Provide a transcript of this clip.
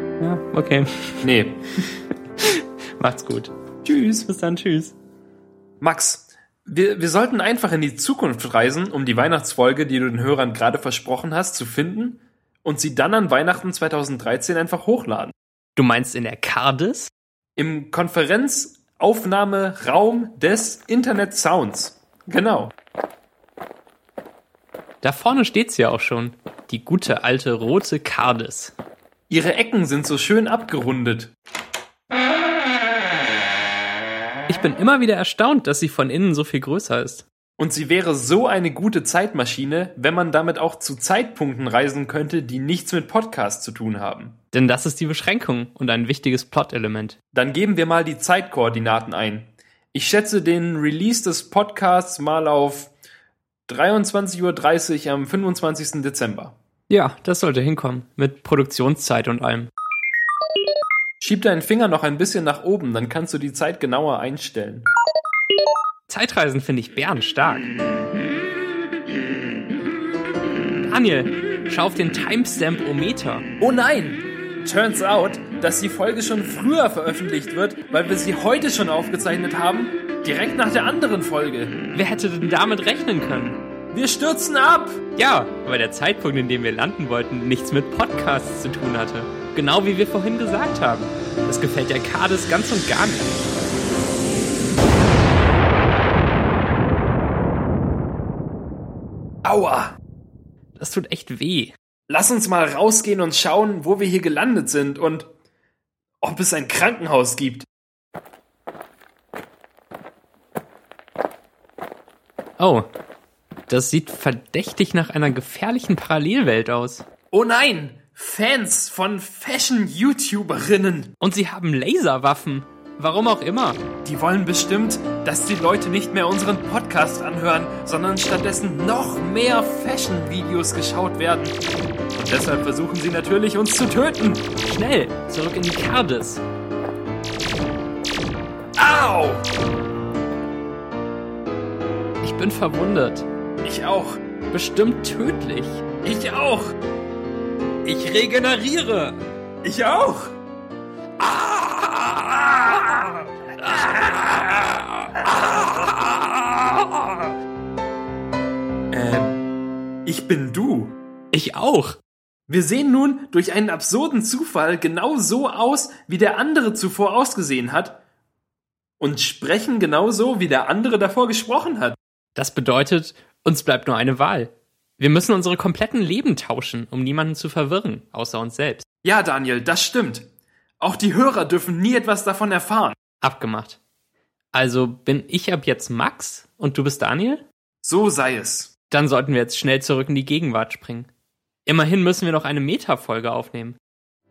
Ja, okay. Nee. Macht's gut. Tschüss, bis dann, tschüss. Max, wir, wir sollten einfach in die Zukunft reisen, um die Weihnachtsfolge, die du den Hörern gerade versprochen hast, zu finden und sie dann an Weihnachten 2013 einfach hochladen. Du meinst in der Cardis? Im Konferenzaufnahmeraum des Internet Sounds. Genau. Da vorne steht's ja auch schon. Die gute alte rote Cardis. Ihre Ecken sind so schön abgerundet. Ich bin immer wieder erstaunt, dass sie von innen so viel größer ist. Und sie wäre so eine gute Zeitmaschine, wenn man damit auch zu Zeitpunkten reisen könnte, die nichts mit Podcasts zu tun haben. Denn das ist die Beschränkung und ein wichtiges Plot-Element. Dann geben wir mal die Zeitkoordinaten ein. Ich schätze den Release des Podcasts mal auf 23.30 Uhr am 25. Dezember. Ja, das sollte hinkommen. Mit Produktionszeit und allem. Schieb deinen Finger noch ein bisschen nach oben, dann kannst du die Zeit genauer einstellen. Zeitreisen finde ich bärenstark. Daniel, schau auf den Timestamp-O-Meter. Oh nein! Turns out, dass die Folge schon früher veröffentlicht wird, weil wir sie heute schon aufgezeichnet haben, direkt nach der anderen Folge. Wer hätte denn damit rechnen können? Wir stürzen ab! Ja, weil der Zeitpunkt, in dem wir landen wollten, nichts mit Podcasts zu tun hatte. Genau wie wir vorhin gesagt haben. Das gefällt der Kades ganz und gar nicht. Aua! Das tut echt weh. Lass uns mal rausgehen und schauen, wo wir hier gelandet sind und ob es ein Krankenhaus gibt. Oh, das sieht verdächtig nach einer gefährlichen Parallelwelt aus. Oh nein! Fans von Fashion-YouTuberinnen! Und sie haben Laserwaffen. Warum auch immer. Die wollen bestimmt, dass die Leute nicht mehr unseren Podcast anhören, sondern stattdessen noch mehr Fashion-Videos geschaut werden. Und deshalb versuchen sie natürlich, uns zu töten. Schnell, zurück in die Kades. Au! Ich bin verwundert. Ich auch. Bestimmt tödlich. Ich auch. Ich regeneriere. Ich auch. Ah! Ah! Ähm, ich bin du. Ich auch. Wir sehen nun durch einen absurden Zufall genau so aus, wie der andere zuvor ausgesehen hat und sprechen genau so, wie der andere davor gesprochen hat. Das bedeutet, uns bleibt nur eine Wahl. Wir müssen unsere kompletten Leben tauschen, um niemanden zu verwirren, außer uns selbst. Ja, Daniel, das stimmt. Auch die Hörer dürfen nie etwas davon erfahren. Abgemacht. Also bin ich ab jetzt Max und du bist Daniel? So sei es. Dann sollten wir jetzt schnell zurück in die Gegenwart springen. Immerhin müssen wir noch eine Meta-Folge aufnehmen.